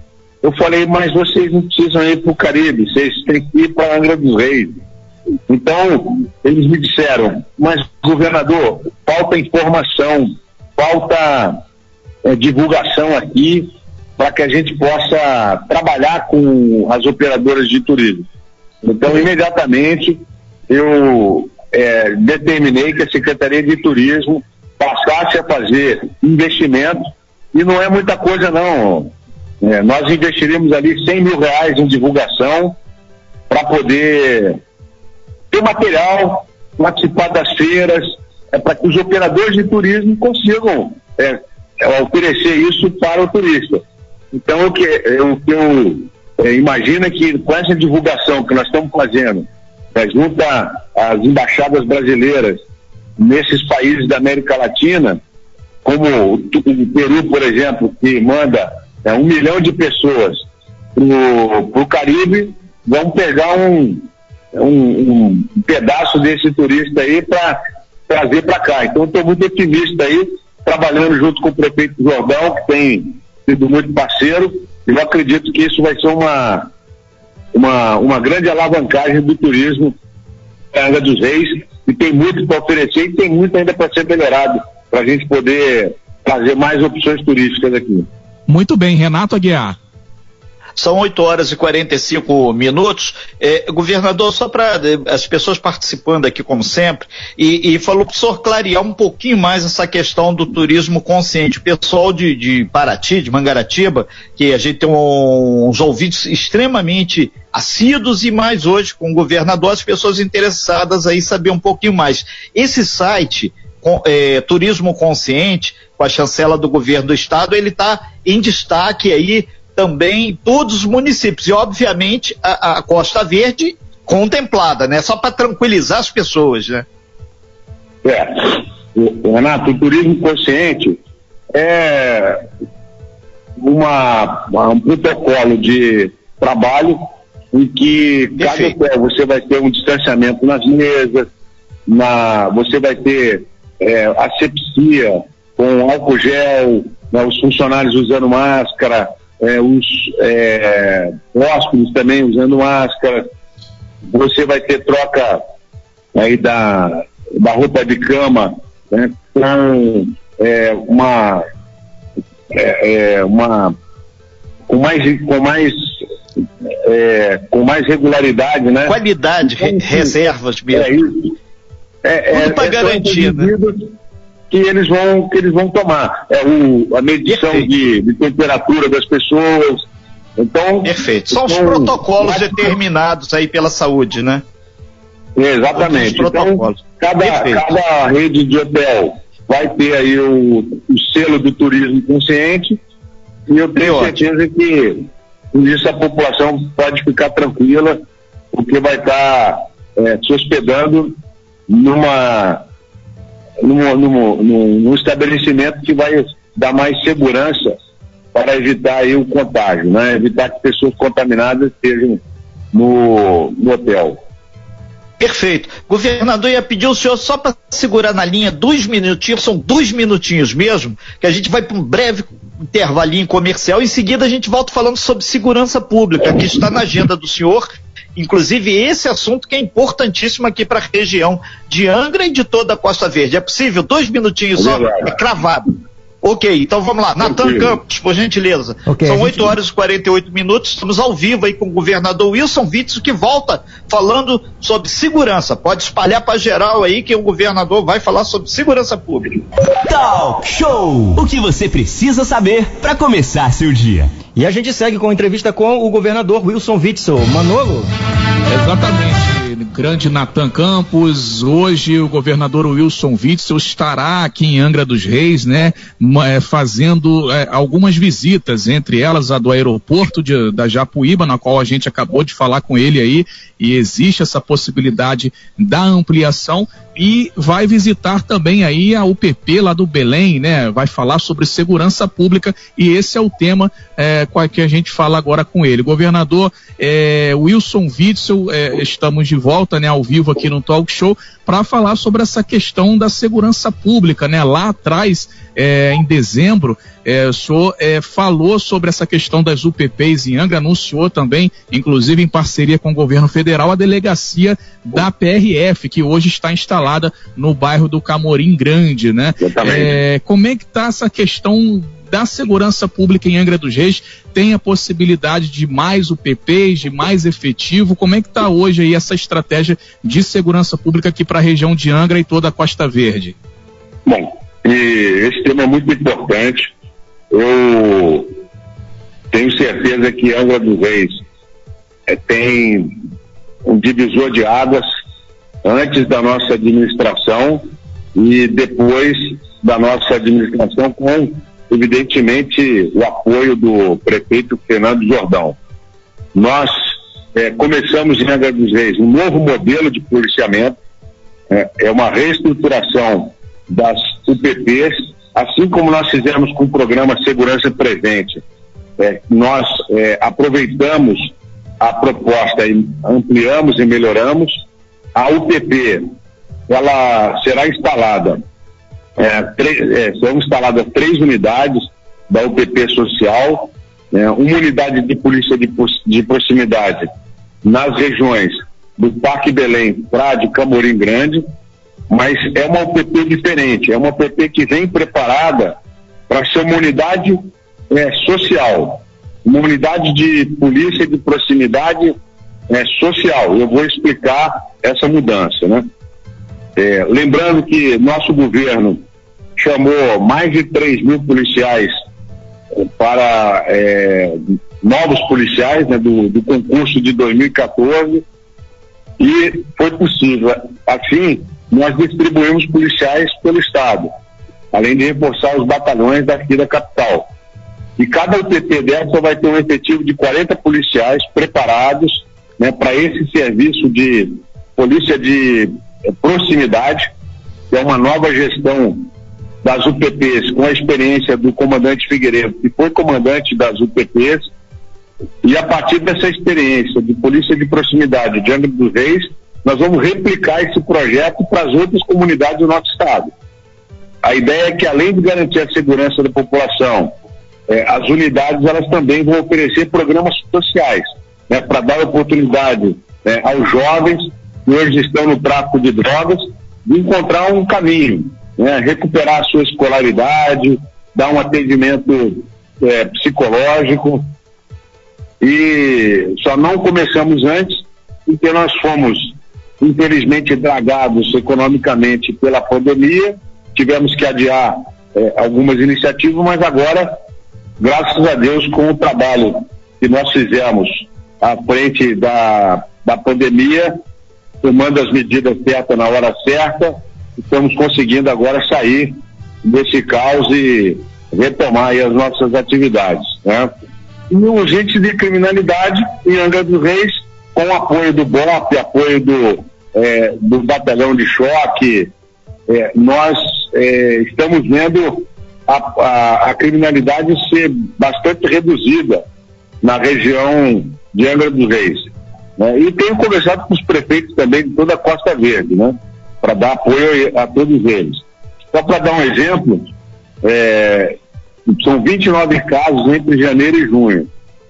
Eu falei, mas vocês não precisam ir para o Caribe, vocês têm que ir para Angra dos Reis. Então, eles me disseram, mas governador, falta informação, falta é, divulgação aqui para que a gente possa trabalhar com as operadoras de turismo. Então, imediatamente, eu é, determinei que a Secretaria de Turismo passasse a fazer investimento, e não é muita coisa não. É, nós investiríamos ali 100 mil reais em divulgação para poder ter material, participar das feiras, é, para que os operadores de turismo consigam é, é, oferecer isso para o turista. Então, o que eu, eu imagino é que com essa divulgação que nós estamos fazendo, é, junto às embaixadas brasileiras nesses países da América Latina, como o, o Peru, por exemplo, que manda é, um milhão de pessoas para o Caribe, vamos pegar um, um, um pedaço desse turista aí para trazer para cá. Então estou muito otimista aí, trabalhando junto com o prefeito Jordão, que tem sido muito parceiro, e eu acredito que isso vai ser uma, uma, uma grande alavancagem do turismo da Angra dos Reis, e tem muito para oferecer e tem muito ainda para ser melhorado, para a gente poder trazer mais opções turísticas aqui. Muito bem, Renato Aguiar. São 8 horas e 45 minutos. É, governador, só para é, as pessoas participando aqui, como sempre, e, e falou para o senhor clarear um pouquinho mais essa questão do turismo consciente. O pessoal de, de Paraty, de Mangaratiba, que a gente tem uns ouvidos extremamente assíduos e mais hoje com o governador, as pessoas interessadas aí saber um pouquinho mais. Esse site, com, é, Turismo Consciente, com a chancela do governo do estado, ele está em destaque aí também todos os municípios. E, obviamente, a, a Costa Verde contemplada, né? Só para tranquilizar as pessoas, né? É. Renato, o turismo consciente é uma, um protocolo de trabalho em que cada hotel você vai ter um distanciamento nas mesas, na, você vai ter é, asepsia com álcool gel, né, os funcionários usando máscara, é, os é, hóspedes também usando máscara. Você vai ter troca aí da, da roupa de cama né, com é, uma, é, é, uma com mais com mais é, com mais regularidade, né? Qualidade, então, reservas mesmo. É isso. É, Tudo para garantir, né? Que eles vão que eles vão tomar. É o, a medição de, de, temperatura das pessoas. Então, Perfeito. São então, os protocolos determinados aí pela saúde, né? Exatamente. Então, cada, cada rede de hotel vai ter aí o, o selo do turismo consciente e eu tenho certeza que com isso a população pode ficar tranquila, porque vai estar é, se hospedando numa, numa, numa, num, estabelecimento que vai dar mais segurança para evitar aí o contágio, né? Evitar que pessoas contaminadas estejam no, no hotel. Perfeito. Governador, ia pedir o senhor só para segurar na linha dois minutinhos, são dois minutinhos mesmo, que a gente vai para um breve intervalinho comercial. Em seguida, a gente volta falando sobre segurança pública, que está na agenda do senhor. Inclusive, esse assunto que é importantíssimo aqui para a região de Angra e de toda a Costa Verde. É possível? Dois minutinhos só, é cravado. Ok, então vamos lá. Natan Campos, por gentileza. Okay, São 8 gente... horas e 48 minutos. Estamos ao vivo aí com o governador Wilson Witzel, que volta falando sobre segurança. Pode espalhar para geral aí que o governador vai falar sobre segurança pública. Talk Show! O que você precisa saber para começar seu dia. E a gente segue com a entrevista com o governador Wilson Witzel. Manolo? Exatamente grande Natan Campos. Hoje o governador Wilson Witzel estará aqui em Angra dos Reis, né, é, fazendo é, algumas visitas, entre elas a do aeroporto de, da Japuíba, na qual a gente acabou de falar com ele aí, e existe essa possibilidade da ampliação e vai visitar também aí a UPP lá do Belém, né? Vai falar sobre segurança pública e esse é o tema é, que a gente fala agora com ele. Governador é, Wilson Witzel, é, estamos de volta, né, ao vivo aqui no Talk Show para falar sobre essa questão da segurança pública, né? Lá atrás, é, em dezembro, é, o senhor é, falou sobre essa questão das UPPs em Angra, anunciou também, inclusive em parceria com o governo federal, a delegacia da PRF, que hoje está instalada no bairro do Camorim Grande, né? É, como é que está essa questão da segurança pública em Angra dos Reis tem a possibilidade de mais UPPs, de mais efetivo? Como é que está hoje aí essa estratégia de segurança pública aqui para a região de Angra e toda a Costa Verde? Bom, e esse tema é muito importante. Eu tenho certeza que Angra dos Reis é, tem um divisor de águas antes da nossa administração e depois da nossa administração com evidentemente, o apoio do prefeito Fernando Jordão. Nós é, começamos em Angra dos Reis um novo modelo de policiamento, é, é uma reestruturação das UPPs, assim como nós fizemos com o programa Segurança Presente. É, nós é, aproveitamos a proposta e ampliamos e melhoramos. A UPP, ela será instalada é, três, é, são instaladas três unidades da UPP Social, né, uma unidade de polícia de, de proximidade nas regiões do Parque Belém, Prade, Camorim Grande, mas é uma UPP diferente, é uma UPP que vem preparada para ser uma unidade é, social, uma unidade de polícia de proximidade é, social. Eu vou explicar essa mudança, né? É, lembrando que nosso governo chamou mais de 3 mil policiais eh, para é, novos policiais né, do, do concurso de 2014 e foi possível. Assim, nós distribuímos policiais pelo Estado, além de reforçar os batalhões daqui da capital. E cada UTP dessa vai ter um efetivo de 40 policiais preparados né, para esse serviço de polícia de eh, proximidade, que é uma nova gestão das UPPs, com a experiência do comandante Figueiredo, que foi comandante das UPPs, E a partir dessa experiência de polícia de proximidade de Angra dos Reis, nós vamos replicar esse projeto para as outras comunidades do nosso estado. A ideia é que, além de garantir a segurança da população, eh, as unidades elas também vão oferecer programas sociais, né, para dar oportunidade eh, aos jovens que hoje estão no tráfico de drogas de encontrar um caminho, né, recuperar a sua escolaridade, dar um atendimento eh, psicológico. E só não começamos antes porque nós fomos, infelizmente, dragados economicamente pela pandemia tivemos que adiar é, algumas iniciativas, mas agora, graças a Deus, com o trabalho que nós fizemos à frente da, da pandemia, tomando as medidas certas na hora certa, estamos conseguindo agora sair desse caos e retomar as nossas atividades. Né? E um agente de criminalidade em Angra dos Reis, com apoio do BOP, apoio do, é, do batalhão de choque, é, nós é, estamos vendo a, a, a, criminalidade ser bastante reduzida na região de Angra dos Reis. Né? E tenho conversado com os prefeitos também de toda a Costa Verde, né? para dar apoio a todos eles. Só para dar um exemplo, é, são 29 casos entre janeiro e junho.